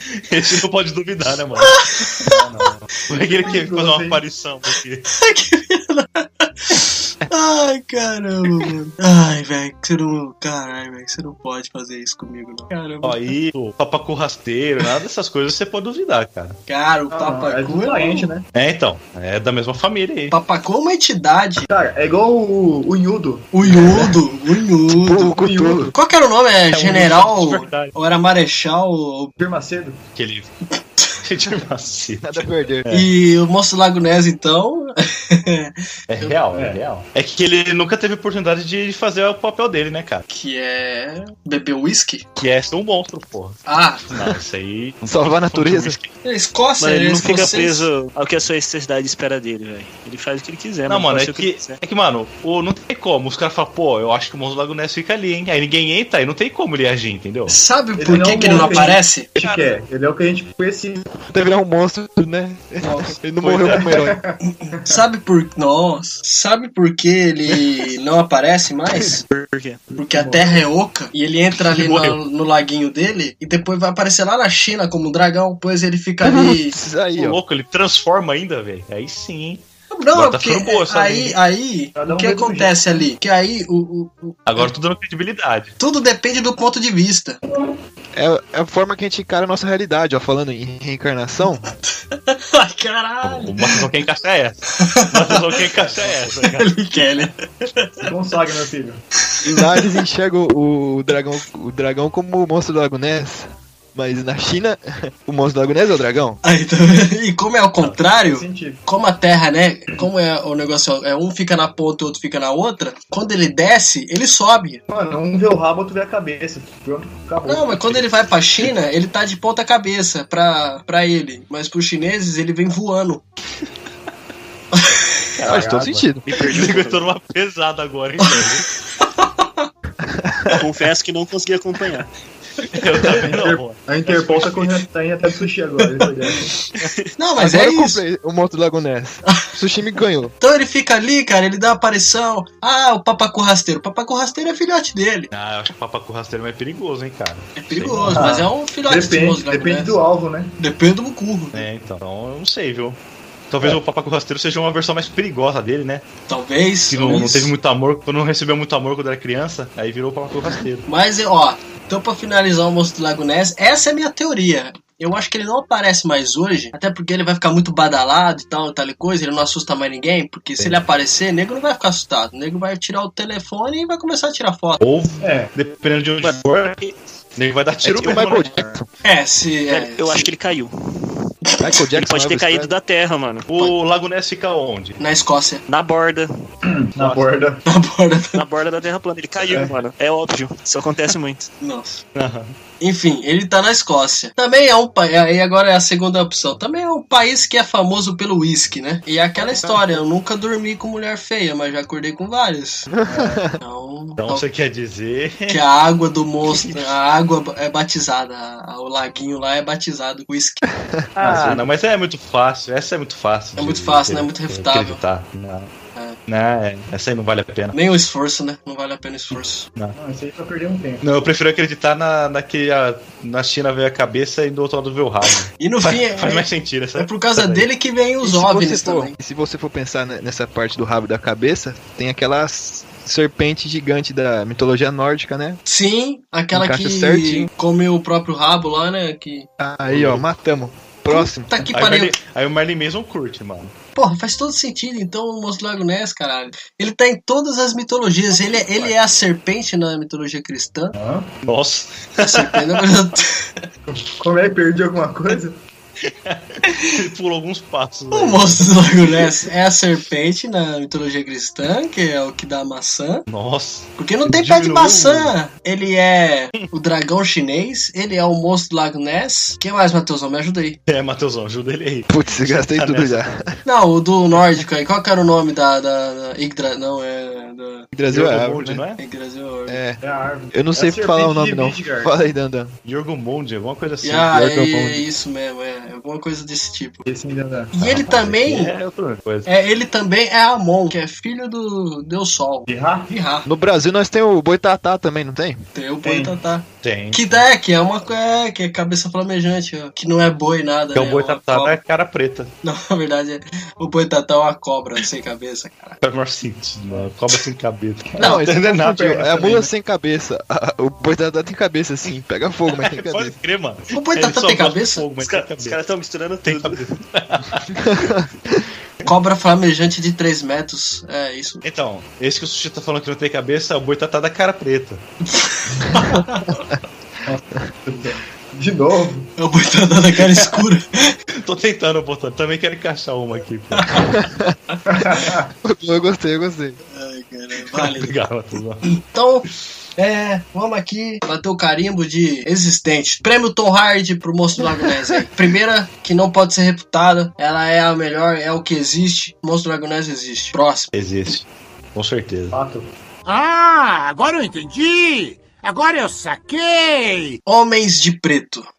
Esse não pode duvidar, né, mano? Como é que ele quer fazer uma aparição aqui? ai, caramba, mano. Ai, velho, que você não. Caralho, velho, que você não pode fazer isso comigo, não. Caramba. Ó, e o papacu rasteiro, nada dessas coisas você pode duvidar, cara. Cara, o Ah, não, é papacu é, diferente, um- né? É, então, é da mesma família aí. Papacu é uma entidade. Cara, é igual o, o Yudo. O Yudo, o Yudo. O Cthulhu. Qual que era o nome? É, um general. Yudo de verdade. Ou era marechal? ou- Fir Macedo. Aquele. de macio. Nada a perder. E o Monstro do Lago Ness, então. É real, é real. É que ele nunca teve oportunidade de fazer o papel dele, né, cara? que é. beber whisky? Que é ser um monstro, porra. Ah, Não, isso aí. Salvar a natureza. é Escócia, Mano, ele né? não fica Escocês. preso ao que a sua necessidade espera dele, velho. Ele faz o que ele quiser, Não, mano, faz é o que ele que, quiser. é que, mano, o, não tem como. Os caras falam, pô, eu acho que o monstro do Lago Ness fica ali, hein? Aí ninguém entra, aí não tem como ele agir, entendeu? Sabe Ele por não que, que ele não morre. aparece? Acho que é. Ele é o que a gente conhecia. Deve virar um monstro, né? Ele não Pois morreu é. como herói. Sabe por. Nossa. Sabe por que ele não aparece mais? Por quê? Porque a terra é oca e ele entra ali Ele na- morreu. no, laguinho dele e depois vai aparecer lá na China como um dragão, pois ele fica ali. Isso aí, Ô, ó. louco, ele transforma ainda, velho. Aí sim, hein? Não, é Bota porque framboesa, sabe? aí, aí Cada um o que vê do acontece ali? Que aí o, o- o- Agora eu tô dando credibilidade. tudo depende do ponto de vista. É, é a forma que a gente encara a nossa realidade, ó. Falando em reencarnação, Caralho! O Matheus não quer encaixar é essa. O Matheus não quer encaixar é essa, cara. Ele quer, né? Se consagra, meu filho. lá eles enxergam o, o dragão, o dragão como o monstro do Lago Ness. Mas na China, o monstro do Lago Ness é o dragão. Aí, tá- e como é ao contrário, Faz sentido. como a Terra, né? Como é o negócio, é um fica na ponta e outro fica na outra. Quando ele desce, ele sobe. Mano, um vê o rabo, outro vê a cabeça. Pronto, acabou. Não, mas quando ele vai pra China, ele tá de ponta cabeça pra, pra ele. Mas pros chineses, ele vem voando. Faz todo sentido. Me perdi um Ele pouco. aguentou numa pesada agora, hein, velho? Confesso que não consegui acompanhar. Eu também não, mano. A Interpol tá correndo tá indo até do sushi agora. ele tá ligado? Não, mas é Agora eu isso. comprei o monstro do Lago Ness. O Sushi me ganhou. Então ele fica ali, cara, ele dá uma aparição. Ah, o papacu rasteiro. O papacu rasteiro é filhote dele. Ah, eu acho que o papacu rasteiro é mais perigoso, hein, cara. É perigoso, Ah, mas é um filhote de Depende, monstro, né, depende né? do alvo, né? Depende do curvo. É, então, então eu não sei, viu? Talvez É. o papacu rasteiro seja uma versão mais perigosa dele, né? Talvez. Que não, não talvez. teve muito amor, quando não recebeu muito amor quando era criança, aí virou o papacu rasteiro. Mas, ó, então pra finalizar o Monstro do Lago Ness, essa é a minha teoria. Eu acho que ele não aparece mais hoje, até porque ele vai ficar muito badalado e tal, e tal e coisa, ele não assusta mais ninguém, porque se ele aparecer, o nego não vai ficar assustado. O nego vai tirar o telefone e vai começar a tirar foto. Ou, É. dependendo de onde for, ele vai dar É tiro tipo o mesmo, Michael né? Jackson. É, se. É, eu se- acho que ele caiu. Michael Jackson. é Ele pode ter Elvis caído da terra, mano. O Lago Ness fica onde? Na Escócia, Na borda. Na Nossa. borda. na borda. Na borda da terra plana. Ele caiu, É. mano. É óbvio. Isso acontece muito. Nossa. Aham. Enfim, ele tá na Escócia. Também é um país. Aí agora é a segunda opção. Também é um país que é famoso pelo uísque, né? E é aquela história, eu nunca dormi com mulher feia, mas já acordei com várias. Então, Então tal- você quer dizer. Que a água do monstro, a água é batizada, a- o laguinho lá é batizado com uísque. assim, Ah, não, mas é muito fácil. Essa é muito fácil. É muito fácil, né? É muito refutável. acreditar. Não. Né? Essa aí não vale a pena. Nem o esforço, né? Não vale a pena o esforço. Não, isso aí é pra perder um tempo. Não, eu prefiro acreditar na, na que a, na China veio a cabeça e do outro lado veio o rabo. E no Faz, fim, é, faz mais sentido essa. é por causa essa daí. dele que vem E os se OVNIs você for- também. e se você for pensar ne- nessa parte do rabo da cabeça, tem aquela s- serpente gigante da mitologia nórdica, né? Sim, aquela Encaixa que certinho. come o próprio rabo lá, né? Que... Aí, ó, matamos. Próximo. Tá que Aí o, pariu. Marley, aí o Marley Mason curte, mano. Porra, faz todo sentido, então, o Monstro do Lago Ness, caralho. Ele tá em todas as mitologias. Ele é, ele é a serpente na mitologia cristã. Hã? Nossa. A serpente na Como é? Perdi alguma coisa? Ele pulou alguns passos. O aí. Monstro do Lago Ness é a serpente na mitologia cristã, que é o que dá a maçã. Nossa. Porque não tem pé de Diminuiu. maçã. Ele é o dragão chinês, ele é o Monstro do Lago Ness. que mais, Matheusão? Me ajuda aí. É, Matheusão, ajuda ele aí. Putz, gastei Tá tudo nessa. já. Não, o do nórdico aí. Qual que era o nome da... da, da Yggdra- Não, é... Da... Brasil é Jorgo árvore, Monde, né? não é? Yggdrasil. É, É a árvore. eu não É sei a falar o serpente nome de não. Midgard. Fala aí, Dandan. Jorgo Monde, alguma coisa assim. Ah, pior que eu é confundo. isso mesmo, é alguma coisa desse tipo. Esse ainda dá. E ele também, É outra coisa. é, ele também é Amon, que é filho do Deus Sol. Guerra? Virá, No Brasil nós tem o Boitatá também, não tem? tem o boi Tem. tatá. Tem. Que dá, que é uma co- é, que é cabeça flamejante, ó, que não é boi nada. Que é o né, boi uma tatá cobra. da cara preta. Não, na verdade, é, o boi tatá é uma cobra sem cabeça, cara. Faz o maior sentido, mano. Cobra sem cabeça. Não, isso não é nada, confundiu. perna É a também, mula né? sem cabeça. Ah, O Boitatá tem cabeça sim, pega fogo, mas tem Pode cabeça. crer, mano. O boi Ele tatá só tem bota cabeça? fogo, mas Os tem caras cabeça. estão misturando Tem tudo. cabeça. Cobra flamejante de 3 metros, é isso. Então, esse que o Sushi tá falando que não tem cabeça é o boi tatá da cara preta. De novo? É o boi tatá da cara escura. Tô tentando botar, também quero encaixar uma aqui. Pô. Eu gostei, eu gostei. Ai, cara, válido. Obrigado, Matheusão. Então, é, vamos aqui bater o carimbo de existente. Prêmio Tom Hardy pro Monstro do Lago Ness aí. Primeira, que não pode ser reputada, ela é a melhor, é o que existe. Monstro do Lago Ness existe. Próximo. Existe. Com certeza. Fato. Ah, agora eu entendi! Agora eu saquei! Homens de Preto.